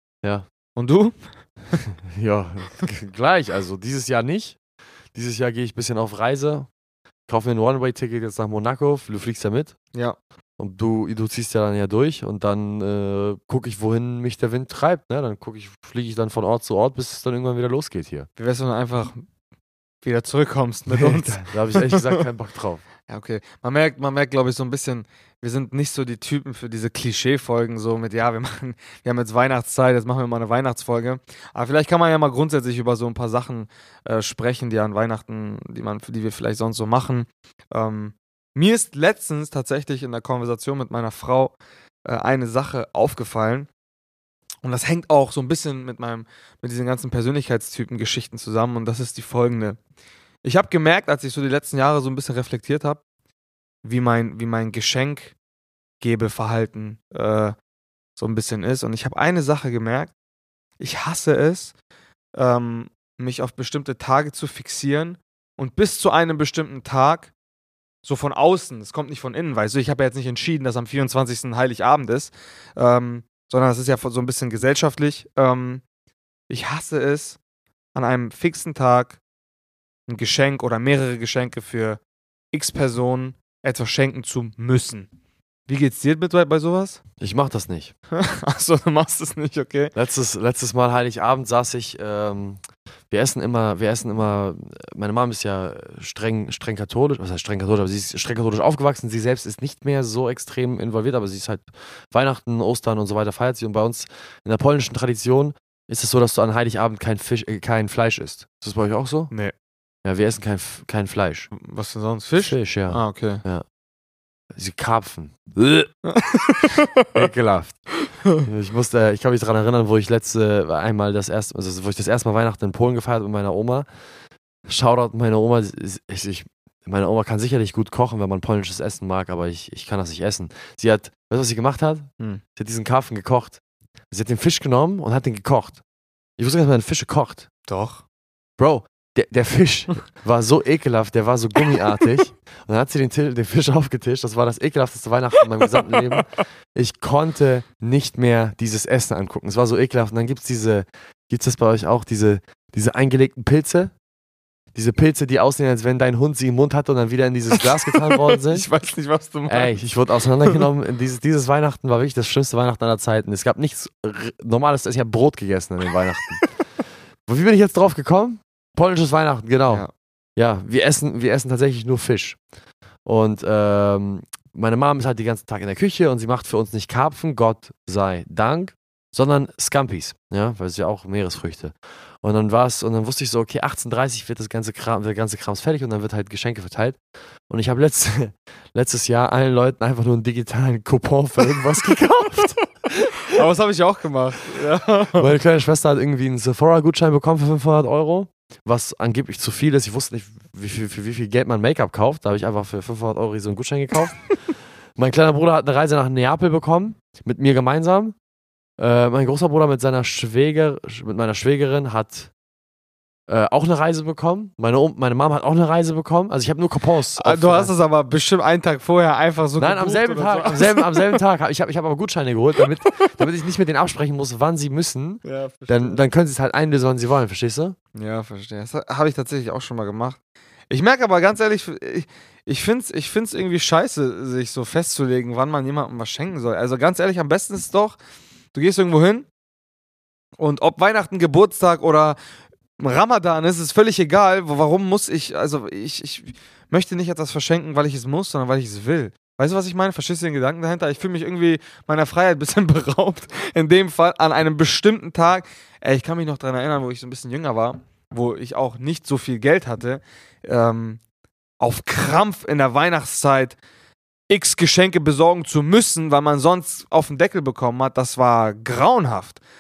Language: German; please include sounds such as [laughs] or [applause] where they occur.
Ja. Und du? [laughs] ja, gleich. Also dieses Jahr nicht. Dieses Jahr gehe ich ein bisschen auf Reise. Kaufe mir ein One-Way-Ticket jetzt nach Monaco. Du fliegst ja mit. Ja. Und du, du ziehst ja dann ja durch und dann äh, gucke ich, wohin mich der Wind treibt. Ne? Dann gucke ich, fliege ich dann von Ort zu Ort, bis es dann irgendwann wieder losgeht hier. Wie wär's, wenn du einfach wieder zurückkommst mit [laughs] uns? da da habe ich ehrlich gesagt keinen Bock drauf. Ja, okay. Man merkt, man merkt, glaube ich, so ein bisschen, wir sind nicht so die Typen für diese Klischee-Folgen, so mit, ja, wir machen, [laughs] wir haben jetzt Weihnachtszeit, jetzt machen wir mal eine Weihnachtsfolge. Aber vielleicht kann man ja mal grundsätzlich über so ein paar Sachen äh, sprechen, die an Weihnachten, die man, die wir vielleicht sonst so machen. Ähm, mir ist letztens tatsächlich in der Konversation mit meiner Frau äh, eine Sache aufgefallen. Und das hängt auch so ein bisschen mit meinem, mit diesen ganzen Persönlichkeitstypen-Geschichten zusammen. Und das ist die folgende. Ich habe gemerkt, als ich so die letzten Jahre so ein bisschen reflektiert habe, wie mein, wie mein Geschenkgebeverhalten äh, so ein bisschen ist. Und ich habe eine Sache gemerkt. Ich hasse es, ähm, mich auf bestimmte Tage zu fixieren und bis zu einem bestimmten Tag so von außen, es kommt nicht von innen, weißt du, ich habe ja jetzt nicht entschieden, dass am 24. Heiligabend ist, ähm, sondern es ist ja so ein bisschen gesellschaftlich. Ähm, ich hasse es, an einem fixen Tag ein Geschenk oder mehrere Geschenke für x Personen etwas schenken zu müssen. Wie geht's dir mit bei, sowas? Ich mach das nicht. [laughs] Achso, du machst es nicht, okay. Letztes, letztes Mal Heiligabend saß ich, ähm, wir essen immer, wir essen immer, meine Mom ist ja streng, streng katholisch, was heißt streng katholisch, aber sie ist streng katholisch aufgewachsen, sie selbst ist nicht mehr so extrem involviert, aber sie ist halt Weihnachten, Ostern und so weiter feiert sie und bei uns in der polnischen Tradition ist es so, dass du an Heiligabend kein Fisch, äh, kein Fleisch isst. Ist das bei euch auch so? Nee. Ja, wir essen kein, kein Fleisch. Was denn sonst? Fisch? Fisch, ja. Ah, okay. Sie Karpfen. [laughs] Ekelhaft. Ich musste, ich kann mich daran erinnern, wo ich letzte einmal das erste, also wo ich das erste Mal Weihnachten in Polen gefeiert mit meiner Oma. Shoutout meine Oma. Ich, ich, meine Oma kann sicherlich gut kochen, wenn man polnisches Essen mag, aber ich, ich kann das nicht essen. Sie hat, weißt du, was sie gemacht hat? Hm. Sie hat diesen Karpfen gekocht. Sie hat den Fisch genommen und hat den gekocht. Ich wusste gar nicht, wie man Fische kocht. Doch. Bro, der, der Fisch war so ekelhaft, der war so gummiartig. [laughs] und dann hat sie den, den Fisch aufgetischt. Das war das ekelhafteste Weihnachten in meinem gesamten Leben. Ich konnte nicht mehr dieses Essen angucken. Es war so ekelhaft. Und dann gibt es diese, gibt es das bei euch auch, diese, diese eingelegten Pilze? Diese Pilze, die aussehen, als wenn dein Hund sie im Mund hatte und dann wieder in dieses Glas getan worden sind. [laughs] Ich weiß nicht, was du meinst. Ey, ich wurde auseinandergenommen. Dieses, dieses Weihnachten war wirklich das schlimmste Weihnachten aller Zeiten. Es gab nichts Normales. Ich habe Brot gegessen an den Weihnachten. [laughs] Wie bin ich jetzt drauf gekommen? Polnisches Weihnachten, genau. Ja. Ja, wir, essen, wir essen tatsächlich nur Fisch. Und ähm, meine Mom ist halt den ganzen Tag in der Küche und sie macht für uns nicht Karpfen, Gott sei Dank, sondern Scampis, ja, weil es ja auch Meeresfrüchte. Und dann war es, und dann wusste ich so, okay, 18.30 wird das ganze Kram, der ganze Krams fertig und dann wird halt Geschenke verteilt. Und ich habe letzte, [laughs] letztes Jahr allen Leuten einfach nur einen digitalen Coupon für irgendwas gekauft. [laughs] Aber das habe ich auch gemacht. Ja. Meine kleine Schwester hat irgendwie einen Sephora-Gutschein bekommen für 500 Euro, was angeblich zu viel ist. Ich wusste nicht, wie viel, für wie viel Geld man Make-up kauft. Da habe ich einfach für 500 Euro so einen Gutschein gekauft. [laughs] mein kleiner Bruder hat eine Reise nach Neapel bekommen, mit mir gemeinsam. Äh, mein großer Bruder mit seiner Schwäger, mit meiner Schwägerin hat äh, auch eine Reise bekommen. Meine, meine Mom hat auch eine Reise bekommen. Also ich habe nur Coupons. Ah, Du hast es aber bestimmt einen Tag vorher einfach so Nein, am selben Tag, so. am selben, am selben [laughs] Tag. hab- Ich habe ich hab aber Gutscheine geholt, damit, [laughs] damit ich nicht mit denen absprechen muss, wann sie müssen. Ja, verstehe. Dann, dann können sie es halt einlösen, wann sie wollen, verstehst du? Ja, verstehe. Das habe ich tatsächlich auch schon mal gemacht. Ich merke aber ganz ehrlich, ich, ich finde es ich find's irgendwie scheiße, sich so festzulegen, wann man jemandem was schenken soll. Also ganz ehrlich, am besten ist es doch, du gehst irgendwo hin und ob Weihnachten, Geburtstag oder Ramadan ist, ist völlig egal. Warum muss ich, also ich, ich möchte nicht etwas verschenken, weil ich es muss, sondern weil ich es will. Weißt du, was ich meine? Verstehst du den Gedanken dahinter? Ich fühle mich irgendwie meiner Freiheit ein bisschen [laughs] beraubt. In dem Fall an einem bestimmten Tag. Ey, ich kann mich noch daran erinnern, wo ich so ein bisschen jünger war, wo ich auch nicht so viel Geld hatte, ähm, auf Krampf in der Weihnachtszeit x Geschenke besorgen zu müssen, weil man sonst auf den Deckel bekommen hat, das war grauenhaft.